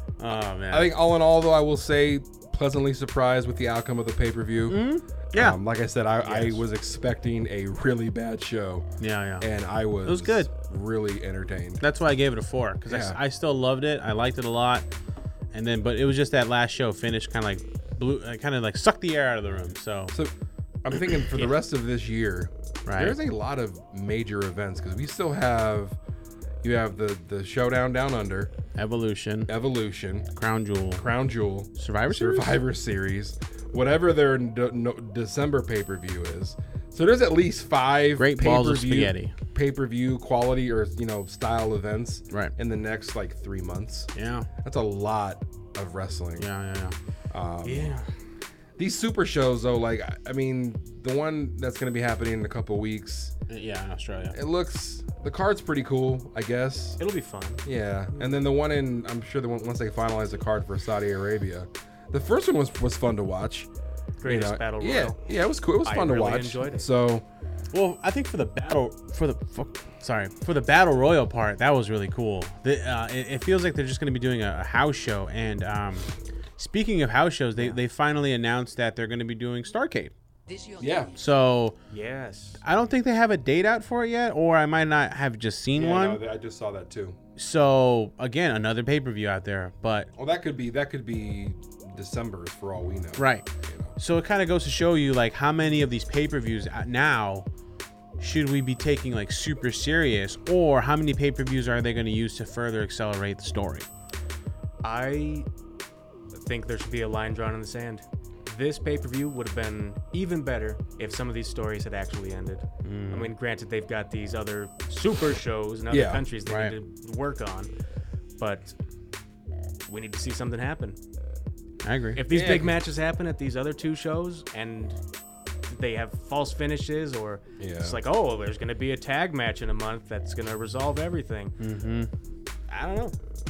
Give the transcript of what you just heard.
oh man, I think all in all, though, I will say pleasantly surprised with the outcome of the pay per view. yeah, Um, like I said, I, I was expecting a really bad show, yeah, yeah. and I was, was good. really entertained. That's why I gave it a four because Yeah. I, still loved it. I liked it a lot, and then but it was just that last show finish kind of like blew, kind of like sucked the air out of the room. So So I'm thinking for the rest of this year, Right. there's a lot of major events because we still have you have the the showdown down under, evolution, evolution, crown jewel, crown jewel, Survivor Series? Survivor Series, whatever their de- no- December pay per view is. So there's at least five Great balls of pay-per-view- spaghetti. pay-per-view quality or you know style events Right. in the next like three months. yeah. That's a lot of wrestling. Yeah, yeah, Um, yeah. yeah. These super shows though, like I- I mean, the one that's gonna be happening in a couple weeks, Yeah, in Australia. it looks the card's pretty cool, I guess. It'll be fun. Yeah, and then the one in I'm sure the one once they finalize the card for Saudi Arabia, the first one was was fun to watch. You Greatest know, battle yeah, royal. yeah, it was cool. It was I fun to really watch. enjoyed it. So Well, I think for the battle for the fuck, sorry for the battle royal part, that was really cool. The, uh, it, it feels like they're just going to be doing a, a house show. And um, speaking of house shows, they they finally announced that they're going to be doing Starcade. yeah, So Yes. I don't think they have a date out for it yet, or I might not have just seen yeah, one. no, I just saw that too. so again, another pay per view out there, but Well, that could be that could be December for all we know. Right. You know. So it kind of goes to show you like how many of these pay-per-views at- now should we be taking like super serious or how many pay-per-views are they going to use to further accelerate the story? I think there should be a line drawn in the sand. This pay per view would have been even better if some of these stories had actually ended. I mean, granted, they've got these other super shows in other Mm. Yeah, countries they right. need to work on, but we need to see something happen. I agree. If these Yeah, big I- matches happen at these other two shows and they have false finishes, or Yeah. it's like, oh, there's going to be a tag match in a month that's going to resolve everything. Mm-hmm. I don't know.